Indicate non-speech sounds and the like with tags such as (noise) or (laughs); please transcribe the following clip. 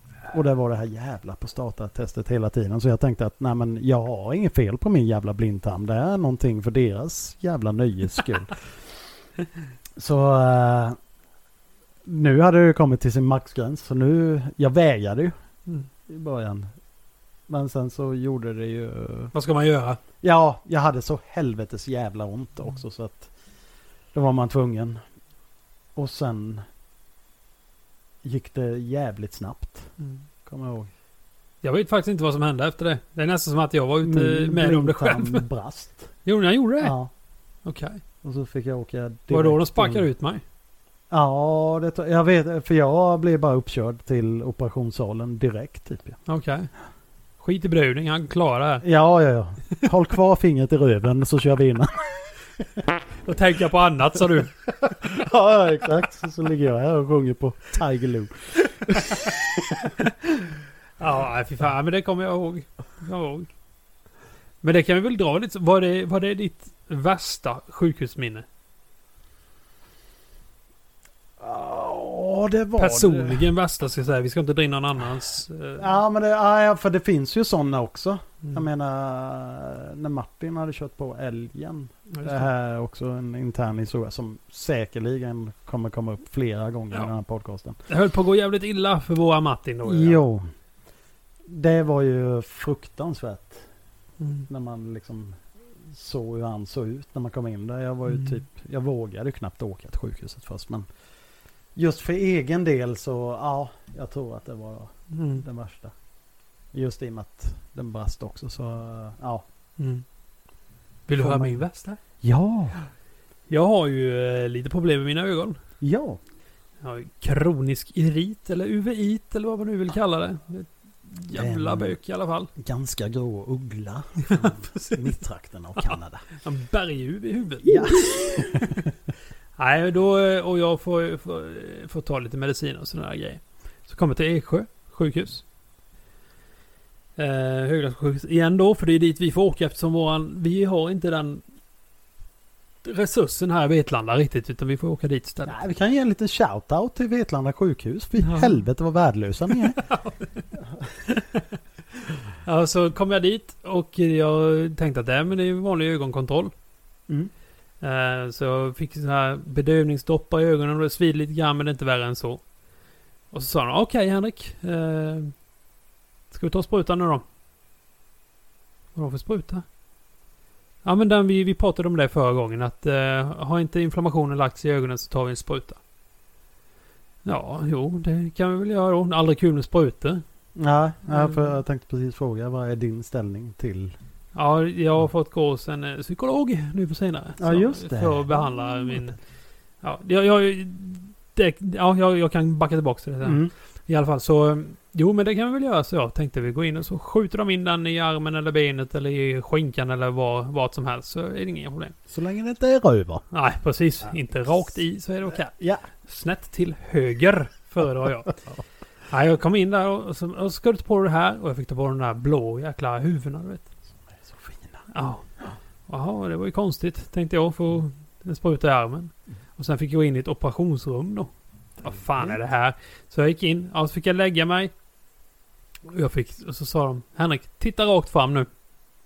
Och det var det här jävla prostatatestet hela tiden. Så jag tänkte att nej men jag har inget fel på min jävla blindtarm. Det är någonting för deras jävla nöjes (laughs) skull. så eh, nu hade det ju kommit till sin maxgräns. Så nu, jag vägrade ju Mm. i början. Men sen så gjorde det ju... Vad ska man göra? Ja, jag hade så helvetes jävla ont Mm. också så att då var man tvungen. Och sen gick det jävligt snabbt, kommer jag ihåg. Jag vet faktiskt inte vad som hände efter det. Det är nästan som att jag var ute Min med om det blindtarm själv. (laughs) brast. Jo, jag gjorde det? Ja, Okej. och så fick jag åka direkt. Var det då de sparkade in. ut mig? Ja, det, tror- jag vet, för jag blev bara uppkörd till operationssalen direkt typ. Ja, Okej. Skit i bruding, han klarar det här. ja, ja. ja. Håll kvar fingret i röven så kör vi in. (laughs) Då tänker jag på annat sa du. Ja, ja, exakt. Så, så ligger jag här och sjunger på Tiger Lou. Ja, nej, fy fan. Men det kommer jag ihåg. Jag kommer ihåg. Men det kan vi väl dra lite. Var det, var det ditt värsta sjukhusminne? Ja, det var det. Personligen värsta ska jag säga. Vi ska inte dra in någon annans. eh, Ja, men det, ja, för det finns ju sådana också. mm. Jag menar, när Martin hade kört på älgen. Ja, just Det här är också en intern historia som säkerligen kommer komma upp flera gånger Ja. i den här podcasten. Det höll på att gå jävligt illa för våra Martin då. ja. Jo. Det var ju fruktansvärt Mm. när man liksom såg hur han såg ut när man kom in där. Jag var ju Mm. typ, jag vågade ju knappt åka till sjukhuset först men just för egen del så, ja, jag tror att det var Mm. den värsta. Just i och med att den brast också så, ja. Mm. Vill du Får höra man- min värsta? Ja, Jag har ju eh, lite problem med mina ögon. ja. Jag har ju kronisk irit eller uveit eller vad man nu vill kalla det. Ett jävla Den- bök i alla fall. Ganska grå (laughs) uggla från mittrakterna av (laughs) Kanada. En berguv i huvudet. Ja. Nej, då, eh, och jag får, får, får ta lite medicin och sådana där grejer. Så kommer jag till Eksjö sjukhus. Eh, Höglandssjukhus igen då, för det är dit vi får åka eftersom våran, vi har inte den resursen här i Vetlanda riktigt, utan vi får åka dit istället. Nej, vi kan ge en liten shout-out till Vetlanda sjukhus. Fy Ja. helvete vad värdelösa ni är. (laughs) Ja, så kom jag dit och jag tänkte att det, men det är ju vanlig ögonkontroll. (laughs) Mm. Eh, Så jag fick så här bedövningsdoppar i ögonen och det svider lite grann men det är inte värre än så. Och så sa han okej Henrik. Eh, ska vi ta sprutan nu då? Vadå för spruta? Ja men den, vi, vi pratade om det förra gången att eh, har inte inflammationen lagt sig i ögonen så tar vi en spruta. Ja, jo det kan vi väl göra då. Aldrig kul med sprutor. Nej, ja, för jag tänkte precis fråga, vad är din ställning till? Ja, jag har fått gå hos en eh, psykolog nu på senare. Ja, Så- eh, just det. Mm. För att behandla min... Ja, jag, jag, det, ja jag, jag kan backa tillbaka till det sen. Mm. I alla fall så... Jo, men det kan vi väl göra så jag tänkte vi går in och så skjuter de in den i armen eller benet eller i skinkan eller vad, vad som helst så är det inga problem. Så länge det inte är röver. Nej, precis. Ja. Inte rakt i så är det okej. Ja. Snett till höger (laughs) föredrar jag. Nej, jag kom in där och, och, så, och så ska du ta på dig det här och jag fick ta på de där blå jäkla huvudena du vet. De är så fina. Ja. Jaha, det var ju konstigt tänkte jag få en spruta i armen. Mm. Och sen fick jag gå in i ett operationsrum då. Vad fan är det här? Så jag gick in, ja, så fick jag lägga mig. Och Jag fick, och så sa de, Henrik, titta rakt fram nu.